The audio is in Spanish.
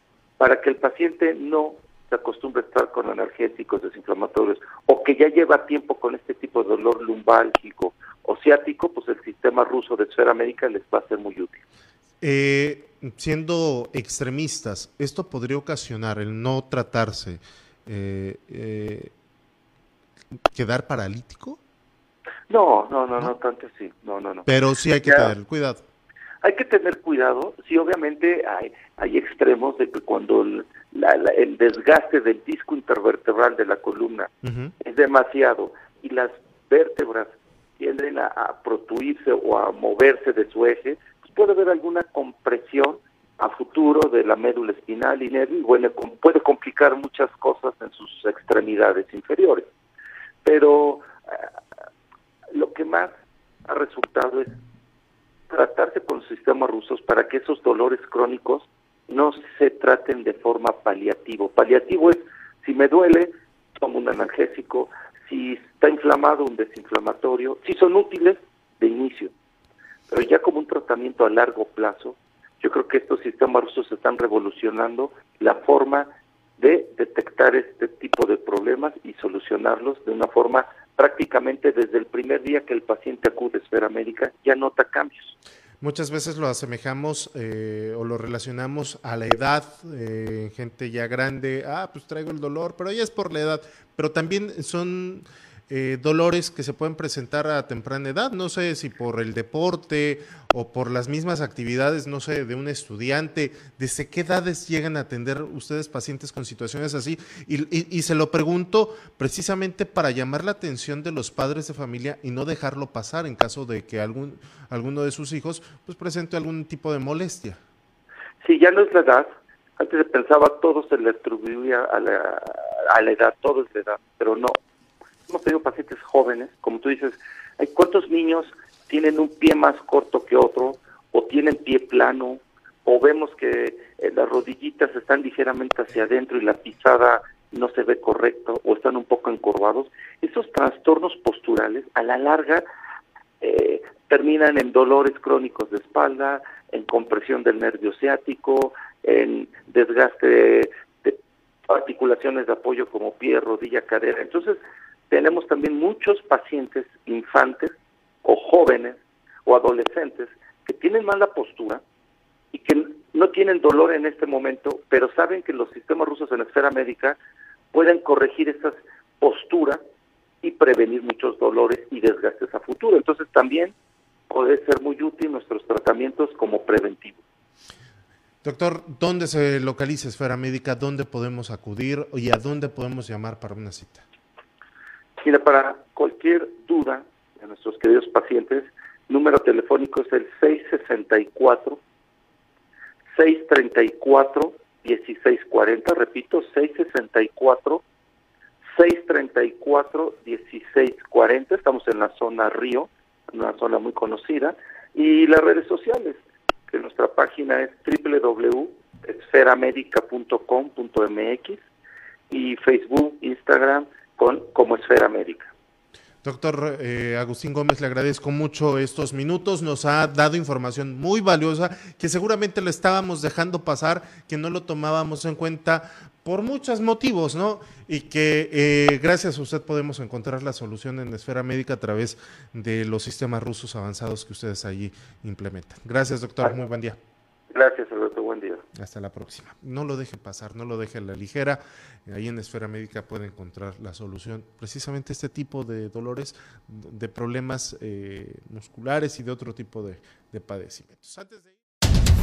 para que el paciente no se acostumbre a estar con analgésicos desinflamatorios o que ya lleva tiempo con este tipo de dolor lumbálgico pues el sistema ruso de esfera médica les va a ser muy útil. Eh, siendo extremistas, ¿esto podría ocasionar el no tratarse, eh, eh, quedar paralítico? No, no, no, no, tanto así, no, no, no. Pero sí hay que tener cuidado. Hay que tener cuidado, sí, obviamente hay, hay extremos de que cuando el, desgaste del disco intervertebral de la columna es demasiado y las vértebras tienden a, a protuirse o a moverse de su eje, puede haber alguna compresión a futuro de la médula espinal y bueno, puede complicar muchas cosas en sus extremidades inferiores. Pero eh, lo que más ha resultado es tratarse con los sistemas rusos para que esos dolores crónicos no se traten de forma paliativo. Paliativo es, si me duele, tomo un analgésico, si está inflamado, un desinflamatorio, si son útiles, de inicio pero ya como un tratamiento a largo plazo, yo creo que estos sistemas rusos están revolucionando la forma de detectar este tipo de problemas y solucionarlos de una forma prácticamente desde el primer día que el paciente acude a esfera médica ya nota cambios. Muchas veces lo asemejamos eh, o lo relacionamos a la edad, eh, gente ya grande, ah, pues traigo el dolor, pero ya es por la edad, pero también son eh, dolores que se pueden presentar a temprana edad, no sé si por el deporte o por las mismas actividades, no sé, de un estudiante, ¿desde qué edades llegan a atender ustedes pacientes con situaciones así? Y, se lo pregunto precisamente para llamar la atención de los padres de familia y no dejarlo pasar en caso de que algún, alguno de sus hijos pues presente algún tipo de molestia. Sí, ya no es la edad. Antes se pensaba todo se le atribuía a la, a la edad, todo es la edad, pero no, hemos tenido pacientes jóvenes, como tú dices, hay cuántos niños tienen un pie más corto que otro, o tienen pie plano, o vemos que eh, las rodillitas están ligeramente hacia adentro y la pisada no se ve correcto, o están un poco encorvados. Esos trastornos posturales, a la larga, eh, terminan en dolores crónicos de espalda, en compresión del nervio ciático, en desgaste de, de articulaciones de apoyo como pie, rodilla, cadera. Entonces, tenemos también muchos pacientes infantes o jóvenes o adolescentes que tienen mala postura y que no tienen dolor en este momento, pero saben que los sistemas rusos en la esfera médica pueden corregir esas posturas y prevenir muchos dolores y desgastes a futuro. Entonces también puede ser muy útil nuestros tratamientos como preventivos. Doctor, ¿dónde se localiza Esfera Médica? ¿Dónde podemos acudir y a dónde podemos llamar para una cita? Para cualquier duda de nuestros queridos pacientes, número telefónico es el 664 634 1640, repito, 664 634 1640, estamos en la zona Río, una zona muy conocida, y las redes sociales, que nuestra página es www.esferamedica.com.mx y Facebook, Instagram, como Esfera Médica. Doctor eh, Agustín Gómez, le agradezco mucho estos minutos. Nos ha dado información muy valiosa que seguramente lo estábamos dejando pasar, que no lo tomábamos en cuenta por muchos motivos, ¿no? Y que eh, gracias a usted podemos encontrar la solución en la esfera médica a través de los sistemas rusos avanzados que ustedes allí implementan. Gracias, doctor. Muy buen día. Gracias, Alberto. Buen día. Hasta la próxima. No lo deje pasar, no lo deje a la ligera. Ahí en Esfera Médica puede encontrar la solución. Precisamente este tipo de dolores, de problemas eh, musculares y de otro tipo de, de padecimientos. Antes de...